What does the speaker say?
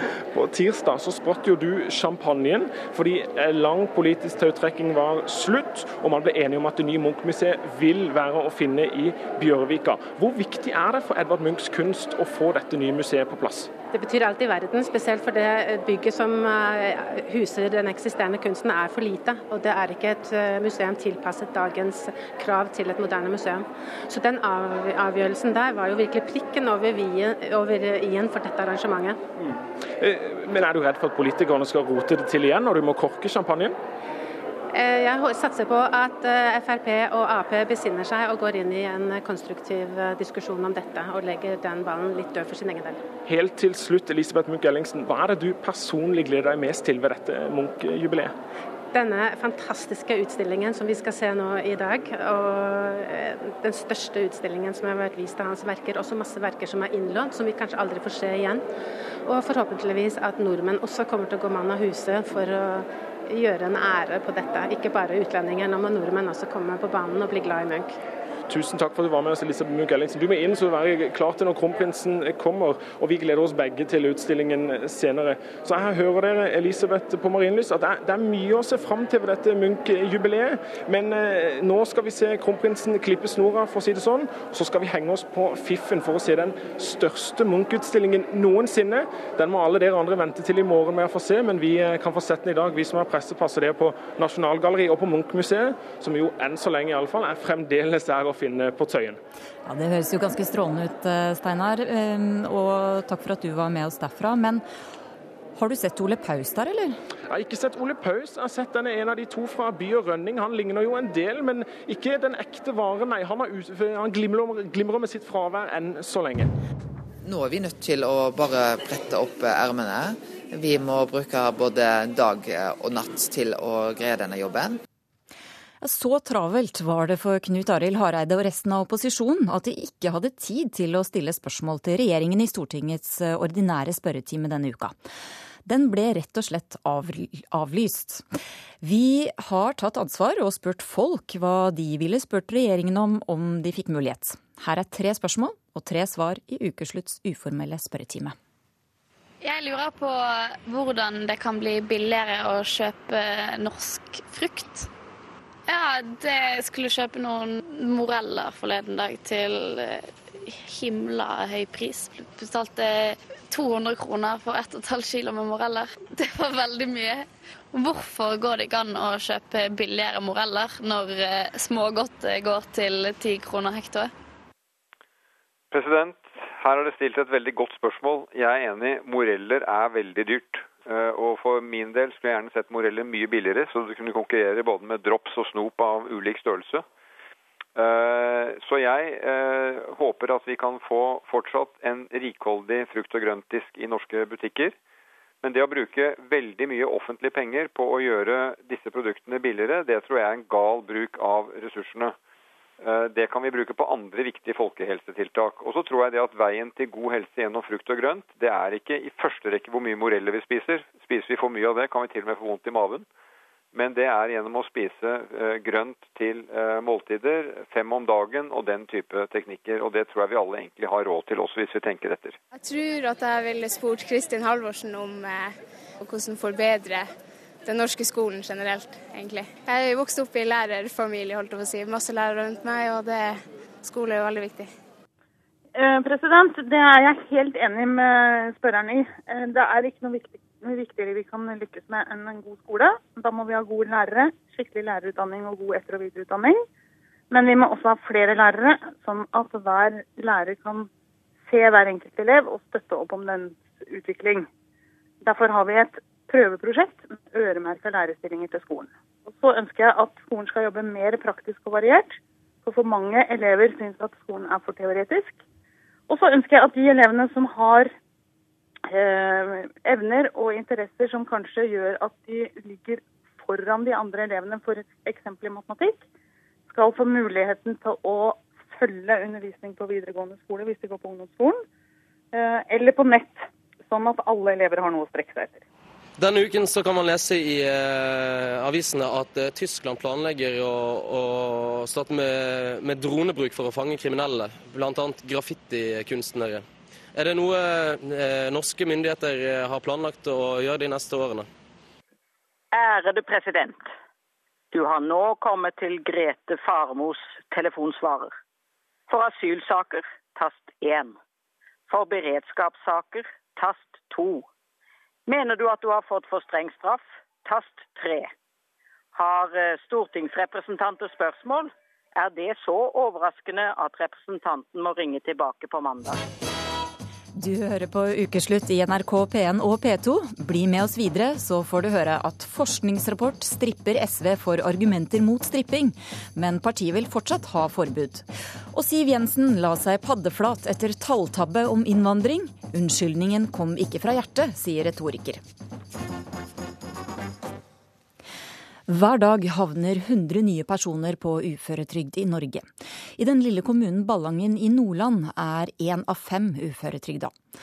På tirsdag så sprått jo du champagnen, fordi lang politisk tautrekking var slutt, og man ble enige om at det nye Munch-museet vil være å finne i Bjørvika. Hvor viktig er det for Edvard Munchs kunst å få dette nye museet på plass? Det betyr alt i verden, spesielt for det bygget som eh, huser den eksisterende kunsten er for lite. Og det er ikke et eh, museum tilpasset dagens krav til et moderne museum. Så den avgjørelsen der var jo virkelig prikken over, i-en for dette arrangementet. Eh, men er du redd for at politikerne skal rote det til igjen når du må korke champagnen? Eh, jeg satser på at eh, Frp og Ap besinner seg og går inn i en konstruktiv diskusjon om dette, og legger den ballen litt død for sin egen del. Helt til slutt, Elisabeth Munch Ellingsen, hva er det du personlig gleder deg mest til ved dette Munch-jubileet? Denne fantastiske utstillingen som vi skal se nå i dag, og den største utstillingen som har vært vist av hans verker. Også masse verker som er innlånt, som vi kanskje aldri får se igjen. Og forhåpentligvis at nordmenn også kommer til å gå mann av huse for å gjøre en ære på dette. Ikke bare utlendinger, nå må nordmenn også komme på banen og bli glad i Munch. Tusen takk for at du var med oss, Elisabeth Munch Ellingsen. Du må inn så du være klar til når kronprinsen kommer, og vi gleder oss begge til utstillingen senere. Så jeg hører dere, Elisabeth på Marienlyst, at det er mye å se fram til ved dette Munch-jubileet. Men eh, nå skal vi se kronprinsen klippe snora, for å si det sånn. Så skal vi henge oss på fiffen for å se den største Munch-utstillingen noensinne. Den må alle dere andre vente til i morgen med å få se, men vi eh, kan få sett den i dag, vi som har pressepasset det på Nasjonalgalleriet og på Munch-museet, som jo enn så lenge iallfall er fremdeles der å finne på Tøyen. Ja, Det høres jo ganske strålende ut, eh, Steinar. Ehm, og takk for at du var med oss derfra. Men har du sett Ole Paus der, eller? Jeg har ikke sett Ole Paus. Jeg har sett denne en av de to fra By og Rønning. Han ligner jo en del, men ikke den ekte varen, nei. Han, han glimrer, glimrer med sitt fravær enn så lenge. Nå er vi nødt til å bare brette opp ermene. Vi må bruke både dag og natt til å greie denne jobben. Så travelt var det for Knut Arild Hareide og resten av opposisjonen at de ikke hadde tid til å stille spørsmål til regjeringen i Stortingets eh, ordinære spørretime denne uka. Den ble rett og slett avlyst. Vi har tatt ansvar og spurt folk hva de ville spurt regjeringen om om de fikk mulighet. Her er tre spørsmål og tre svar i ukeslutts uformelle spørretime. Jeg lurer på hvordan det kan bli billigere å kjøpe norsk frukt ja, det skulle kjøpe noen moreller forleden dag til eh, himla høy pris. Betalte 200 kroner for 1,5 kilo med moreller. Det var veldig mye. Hvorfor går det ikke an å kjøpe billigere moreller når eh, smågodt går til 10 kroner hektoet? President, her er det stilt et veldig godt spørsmål. Jeg er enig, moreller er veldig dyrt. Eh, og for min del skulle jeg gjerne sett moreller mye billigere, så du kunne konkurrere både med drops og snop av ulik størrelse. Eh, så jeg eh, håper at vi kan få fortsatt en rikholdig frukt- og grøntdisk i norske butikker. Men det å bruke veldig mye offentlige penger på å gjøre disse produktene billigere, det tror jeg er en gal bruk av ressursene. Eh, det kan vi bruke på andre viktige folkehelsetiltak. Og så tror jeg det at veien til god helse gjennom frukt og grønt, det er ikke i første rekke hvor mye moreller vi spiser. Spiser vi for mye av det, kan vi til og med få vondt i maven. Men det er gjennom å spise uh, grønt til uh, måltider, fem om dagen og den type teknikker. Og det tror jeg vi alle egentlig har råd til, også hvis vi tenker etter. Jeg tror at jeg ville spurt Kristin Halvorsen om hvordan forbedre den norske skolen generelt, egentlig. Jeg vokste vokst opp i lærerfamilie, holdt jeg på å si. Masse lærere rundt meg, og det, skole er veldig viktig. Eh, president, Det er jeg helt enig med spørreren i. Eh, det er ikke noe, viktig, noe viktigere vi kan lykkes med enn en god skole. Da må vi ha gode lærere, skikkelig lærerutdanning og god etter- og videreutdanning. Men vi må også ha flere lærere, sånn at hver lærer kan se hver enkelt elev og støtte opp om dens utvikling. Derfor har vi et prøveprosjekt med øremerka lærerstillinger til skolen. Og så ønsker jeg at skolen skal jobbe mer praktisk og variert. For for mange elever syns at skolen er for teoretisk. Og så ønsker jeg at de elevene som har eh, evner og interesser som kanskje gjør at de ligger foran de andre elevene, eksempel i matematikk, skal få muligheten til å følge undervisning på videregående skole hvis de går på ungdomsskolen, eh, eller på nett, sånn at alle elever har noe å strekke seg etter. Denne uken så kan man lese i eh, avisene at eh, Tyskland planlegger å, å starte med, med, dronebruk for å fange kriminelle, bl.a. graffitikunstnere. Er det noe eh, norske myndigheter eh, har planlagt å gjøre de neste årene? Ærede president. Du har nå kommet til Grete Farmos telefonsvarer. For asylsaker tast 1. For beredskapssaker tast 2. Mener du at du har fått for streng straff? Tast 3. Har eh, stortingsrepresentanter spørsmål? Er det så overraskende at representanten må ringe tilbake på mandag? Du hører på Ukeslutt i NRK P1 og P2. Bli med oss videre, så får du høre at forskningsrapport stripper SV for argumenter mot stripping, men partiet vil fortsatt ha forbud. Og Siv Jensen la seg paddeflat etter talltabbe om innvandring. Unnskyldningen kom ikke fra hjertet, sier retoriker. Hver dag havner 100 nye personer på uføretrygd i Norge. I den lille kommunen Ballangen i Nordland er én av fem uføretrygda.